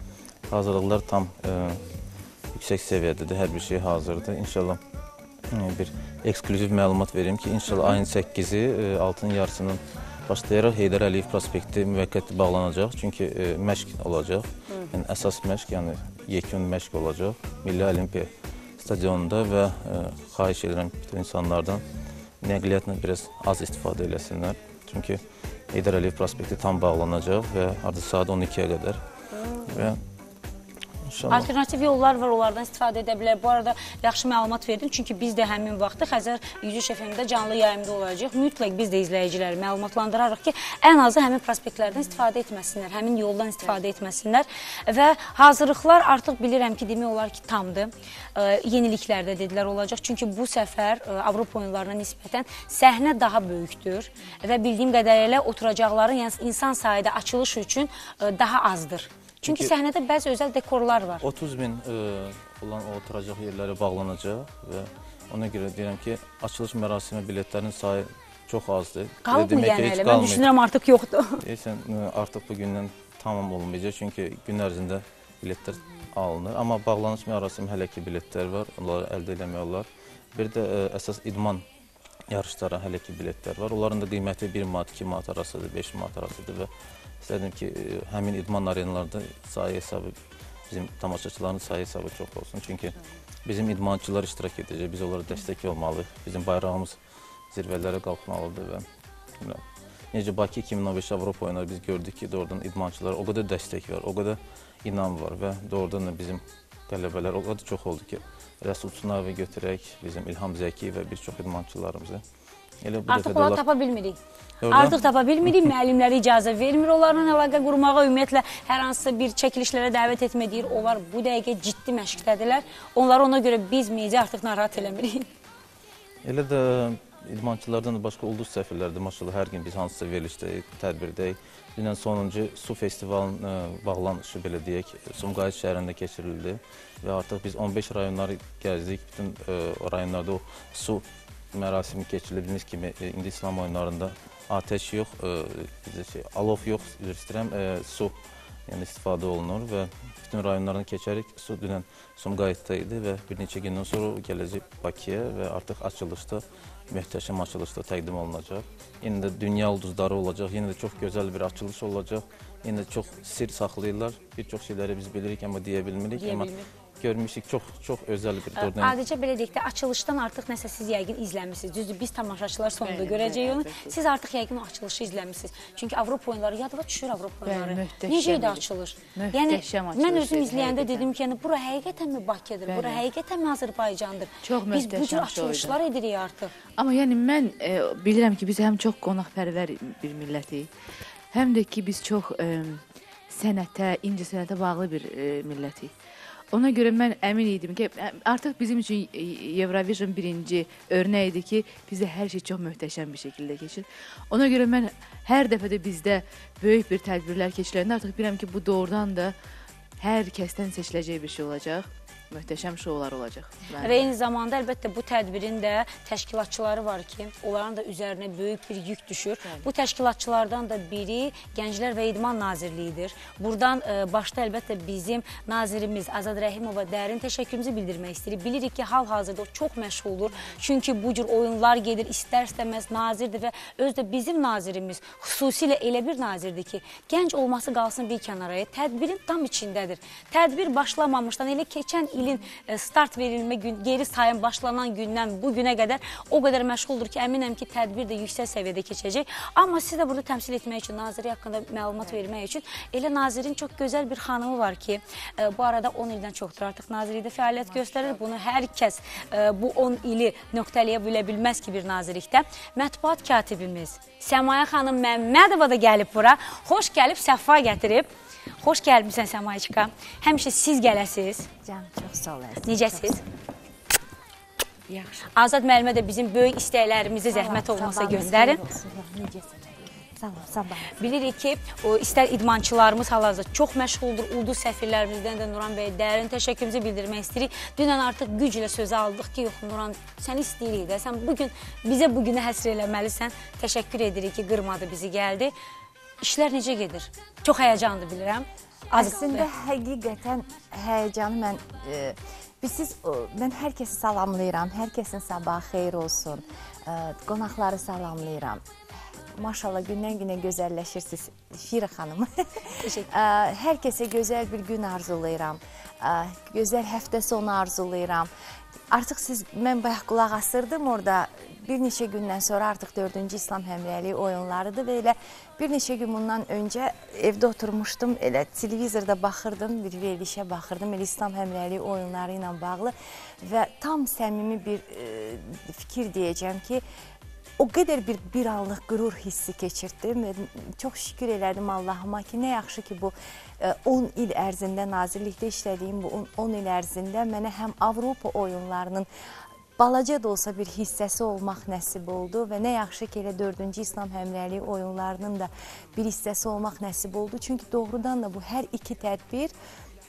hazırlıqlar tam e, yüksək səviyyədədir. Hər bir şey hazırdır. İnşallah e, bir ekskluziv məlumat verim ki, inşallah ayın 8-i e, altının yarısının başlayaraq Heydər Əliyev prospekti müvəqqəti bağlanacaq. Çünki e, məşq olacaq. Yəni əsas məşq, yəni yekun məşq olacaq Milli Olimpiya stadionunda və e, xahiş edirəm bütün insanlardan nəqliyyatla biraz az istifadə eləsinlər. Çünki Heydər Əliyev prospekti tam bağlanacaq və artıq saat 12-yə qədər və Alternativ yollar var, onlardan istifadə edə bilər. Bu arada yaxşı məlumat verdin, çünki biz də həmin vaxtı Xəzər 103 FM-də canlı yayımda olacaq. Mütləq biz də izləyiciləri məlumatlandırarıq ki, ən azı həmin prospektlərdən istifadə etməsinlər, həmin yoldan istifadə etməsinlər və hazırlıqlar artıq bilirəm ki, demək olar ki, tamdır. E, yeniliklər də dedilər olacaq. Çünki bu səfər e, Avropa oyunlarına nisbətən səhnə daha böyükdür və bildiyim qədərilə oturacaqların yəni insan sayı da açılış üçün e, daha azdır. Çünki Çünki- səhnədə bəzi özəl dekorlar var. 30 min e, olan o oturacaq yerləri bağlanacaq və ona görə deyirəm ki, açılış mərasimi biletlərin sayı çox azdır. Qalıb mı yəni elə? Mən düşünürəm artıq yoxdur. Deyirsən, ə, artıq bu gündən tamam olmayacaq çünki gün ərzində biletlər alınır. Amma bağlanış mərasimi hələ ki biletlər var, onları əldə eləmək olar. Bir də ə, əsas idman yarışlara hələ ki biletlər var. Onların da qiyməti 1 manat, 2 manat arasıdır, 5 manat arasıdır və istədim ki, ə, həmin idman arenalarında sayı hesabı bizim tamaşaçıların sayı hesabı çox olsun. Çünki bizim idmançılar iştirak edəcək, biz onlara dəstək olmalıyıq. Bizim bayrağımız zirvələrə qalxmalıdır və bilmirəm, Necə Bakı 2015 Avropa oyunları biz gördük ki, doğrudan idmançılara o qədər dəstək var, o qədər inam var və doğrudan da bizim tələbələr o qədər çox oldu ki, Rəsul Çunavi götürək, bizim İlham Zəki və bir çox idmançılarımızı. Elə bu Artıq onları onlar tapa bilmirik. Doğrudan. Artıq tapa bilmirik, müəllimləri icazə vermir onlarla əlaqə qurmağa, ümumiyyətlə hər hansısa bir çəkilişlərə dəvət etmə deyir. Onlar bu dəqiqə ciddi məşqdədirlər. Onları ona görə biz media artıq narahat eləmirik. Elə də idmançılardan da başqa ulduz səfirlərdə maşallah hər gün biz hansısa verilişdəyik, tədbirdəyik. Dünən sonuncu su festivalının ə, bağlanışı belə deyək, Sumqayıt şəhərində keçirildi və artıq biz 15 rayonları gəzdik. Bütün ə, o rayonlarda o su mərasimi keçirdiyimiz kimi ə, indi İslam oyunlarında atəş yox, ə, bizə şey, alov yox, üzr istəyirəm, ə, su yəni istifadə olunur və bütün rayonlardan keçərik. Su dünən Sumqayıtda idi və bir neçə gündən sonra gələcək Bakıya və artıq açılışda möhtəşəm açılışda təqdim olunacaq. Yenə də dünya ulduzları olacaq. Yenə də çox gözəl bir açılış olacaq. Yenə də çox sir saxlayırlar. Bir çox şeyləri biz bilirik amma deyə bilmirik. Deyə amma bilmirik. Görmüşük çox çox özəl bir dördən. Adicə belə deyək də açılışdan artıq nəsə siz yəqin izləmisiniz. Düzdür, biz tamaşaçılar sonunda görəcəyik onu. Siz artıq yəqin o açılışı izləmisiniz. Çünki Avropa oyunları yadıma düşür Avropa oyunları. Necə idi açılış? Yəni mən özüm izləyəndə dedim ki, yəni bura həqiqətənmi Bakıdır? Bura həqiqətənmi Azərbaycandır? Biz bu cür açılışlar edirik artıq. Amma yəni mən e, bilirəm ki, biz həm çox qonaqpərvər bir millətik, həm də ki biz çox e, sənətə, incə sənətə bağlı bir e, millətik. Ona görə mən əmin idim ki, artıq bizim üçün Eurovision birinci örnək idi ki, bizdə hər şey çox möhtəşəm bir şəkildə keçir. Ona görə mən hər dəfə də bizdə böyük bir tədbirlər keçiləndə artıq bilirəm ki, bu doğrudan da hər kəsdən seçiləcək bir şey olacaq. Möhtəşəm şoular olacaq. Və eyni zamanda əlbəttə bu tədbirin də təşkilatçıları var ki, onların da üzərinə böyük bir yük düşür. Bu təşkilatçılardan da biri Gənclər və İdman Nazirliyidir. Buradan e, başda əlbəttə bizim nazirimiz Azad Rəhimova dərin təşəkkürümüzü bildirmək istəyirik. Bilirik ki, hal-hazırda o çox məşğuldur. Çünki bu cür oyunlar gedir, istər-istəməz nazirdir və öz də bizim nazirimiz xüsusilə elə bir nazirdir ki, gənc olması qalsın bir kənara, tədbirin tam içindədir. Tədbir başlamamışdan elə keçən ilin e, start verilmə gün, geri sayım başlanan gündən bu günə qədər o qədər məşğuldur ki, əminəm ki, tədbir də yüksək səviyyədə keçəcək. Amma siz də burada təmsil etmək üçün, naziri haqqında məlumat vermək üçün elə nazirin çox gözəl bir xanımı var ki, e, bu arada 10 ildən çoxdur artıq nazirlikdə fəaliyyət göstərir. Bunu hər kəs e, bu 10 ili nöqtələyə bilə bilməz ki, bir nazirlikdə. Mətbuat katibimiz Səmaya xanım Məmmədova da gəlib bura. Xoş gəlib, səfa gətirib. Xoş gəlmisən Səmayçika. Həmişə siz gələsiz. Can çox sağ olasın. Necəsiz? Yaxşı. Azad müəllimə də bizim böyük istəklərimizi zəhmət olmasa göndərin. Sabah. Bilirik ki, o istər idmançılarımız hal-hazırda çox məşğuldur. Ulduz səfirlərimizdən də Nuran bəyə dərin təşəkkürümüzü bildirmək istəyirik. Dünən artıq güclə sözə aldıq ki, yox Nuran, səni istəyirik də. Sən bu gün bizə bu günə həsr eləməlisən. Təşəkkür edirik ki, qırmadı bizi, gəldi. İşlər necə gedir? Çox həyəcanlı bilirəm. Az- Əslində həqiqətən həyəcanı mən e, biz siz o, mən hər kəsi salamlayıram. Hər kəsin sabahı xeyir olsun. E, qonaqları salamlayıram. Maşallah gündən-günə gözəlləşirsiniz Şira xanım. Təşəkkür. E, hər kəsə gözəl bir gün arzulayıram. E, Gözəl həftə sonu arzulayıram. Artıq siz mən bayaq qulaq asırdım orada bir neçə gündən sonra artıq 4-cü İslam həmrəyliyi oyunlarıdır və elə bir neçə gün bundan öncə evdə oturmuşdum, elə televizorda baxırdım, bir verilişə baxırdım, elə İslam həmrəyliyi oyunları ilə bağlı və tam səmimi bir e, fikir deyəcəm ki, o qədər bir bir anlıq qürur hissi keçirtdim. və Çox şükür elədim Allahıma ki, nə yaxşı ki bu e, 10 il ərzində nazirlikdə işlədiyim bu 10 10 il ərzində mənə həm Avropa oyunlarının balaca da olsa bir hissəsi olmaq nəsib oldu və nə yaxşı ki elə 4-cü İslam həmrəyliyi oyunlarının da bir hissəsi olmaq nəsib oldu. Çünki doğrudan da bu hər iki tədbir